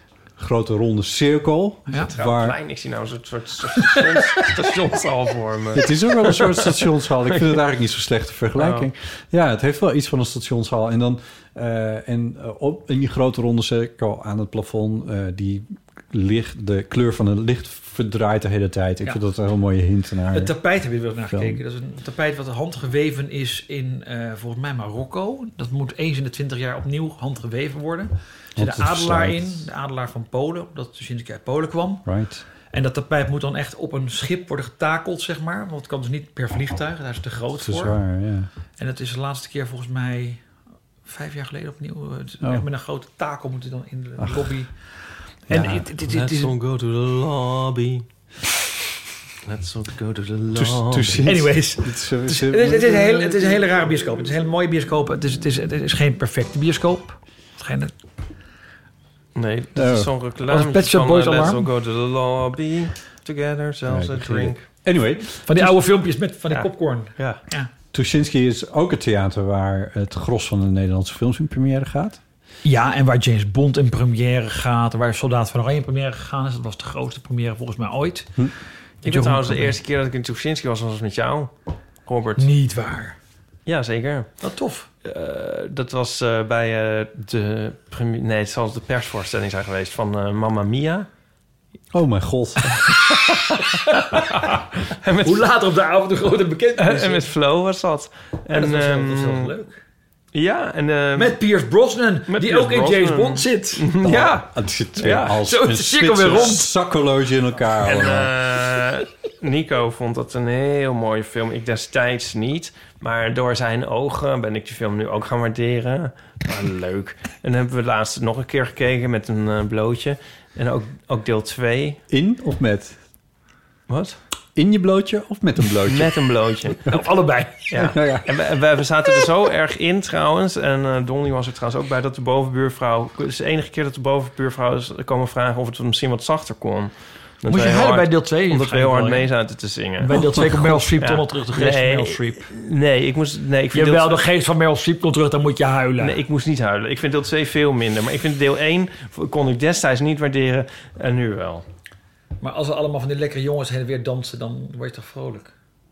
grote ronde cirkel. Waar... waar, Klein, ik zie nou een soort, soort stations- stationshal voor me. Het is ook wel een soort stationshal. Ik vind het eigenlijk niet zo'n slechte vergelijking. Oh. Ja, het heeft wel iets van een stationshal. En dan eh, en, eh, op, in die grote ronde cirkel aan het plafond... eh, die licht, de kleur van het licht verdraait de hele tijd. Ik Ja. vind dat een heel mooie hint naar... Het tapijt heb je wel naar Zo. gekeken. Dat is een tapijt wat handgeweven is in, eh, volgens mij, Marokko. Dat moet eens in de twintig jaar opnieuw handgeweven worden. Er zit Want de het adelaar in, verslijt. de adelaar van Polen, omdat Tuschinski uit Polen kwam. Right. En dat tapijt moet dan echt op een schip worden getakeld, zeg maar. Want het kan dus niet per vliegtuig, daar is het te groot Te voor. zwaar, ja. En dat is de laatste keer volgens mij vijf jaar geleden opnieuw. eh, het- Oh. echt Met een grote takel moet hij dan in de Ach. lobby. En Ja. het, het- het- het Let's is all go to the lobby. Let's all go to the Dus- lobby. Anyways. Dus Het is, Het is, het, is een hele, het is een hele rare bioscoop. Het is een hele mooie bioscoop. Het is, het is, het is geen perfecte bioscoop. Het is geen- Nee, dat is Oh. zo'n Als reclame Pet Shop van eh, Boys Boys Let's Alarm. all go to the lobby. Together, zelfs Ja, a ik begin drink. Anyway. Van die oude filmpjes met van die Ja. popcorn. Ja. Ja. Tuschinski is ook het theater waar het gros van de Nederlandse films in première gaat. ja, en waar James Bond in première gaat. Waar Soldaat van Oranje in première gegaan is. Dat was de grootste première volgens mij ooit. Ik Ik ben trouwens de eerste keer dat ik in Tuschinski was, was met jou, Robert. Niet waar. Ja, zeker. Eh, Wat tof. dat was eh, bij eh, de... premi- Nee, het zal de persvoorstelling zijn geweest van eh, Mamma Mia. Oh mijn god. En met- Hoe later op de avond de grote bekendheid. en met Flo was dat. En, dat was wel- dat was wel ehm, leuk. Ja, en... eh, Met Pierce Brosnan, die Pierce ook in James Brosnan. Bond zit. ja. Het Ah, zit eh, Ja, als zo is een de cirkel weer Zwitser rond. zakkenloge in elkaar. En allemaal. eh, Nico vond dat een heel mooie film. Ik destijds niet. Maar door zijn ogen ben ik die film nu ook gaan waarderen. ah, leuk. En dan hebben we laatst nog een keer gekeken met een eh, blootje. En ook, ook deel 2. In of met? Wat? In je blootje of met een blootje? Met een blootje. Of allebei. Ja. Ja, ja. En we, we- we zaten er zo erg in trouwens. En eh Donnie was er trouwens ook bij dat de bovenbuurvrouw... Het is de enige keer dat de bovenbuurvrouw is komen vragen... of het misschien wat zachter kon. Dat Moest je wij heel huilen hard- bij deel twee? Omdat we heel hard mee Waarschijnlijk zaten te zingen. Bij deel twee komt Meryl Streep toch Ja. wel terug, de geest van Nee, Meryl Streep. Nee, ik moest... Nee, ik vind Jawel, deel- de geest van Meryl Streep komt terug, dan moet je huilen. Nee, ik moest niet huilen. Ik vind deel 2 veel minder. Maar ik vind deel 1 kon ik destijds niet waarderen en nu wel. Maar als we allemaal van die lekkere jongens heen en weer dansen, dan word je toch vrolijk?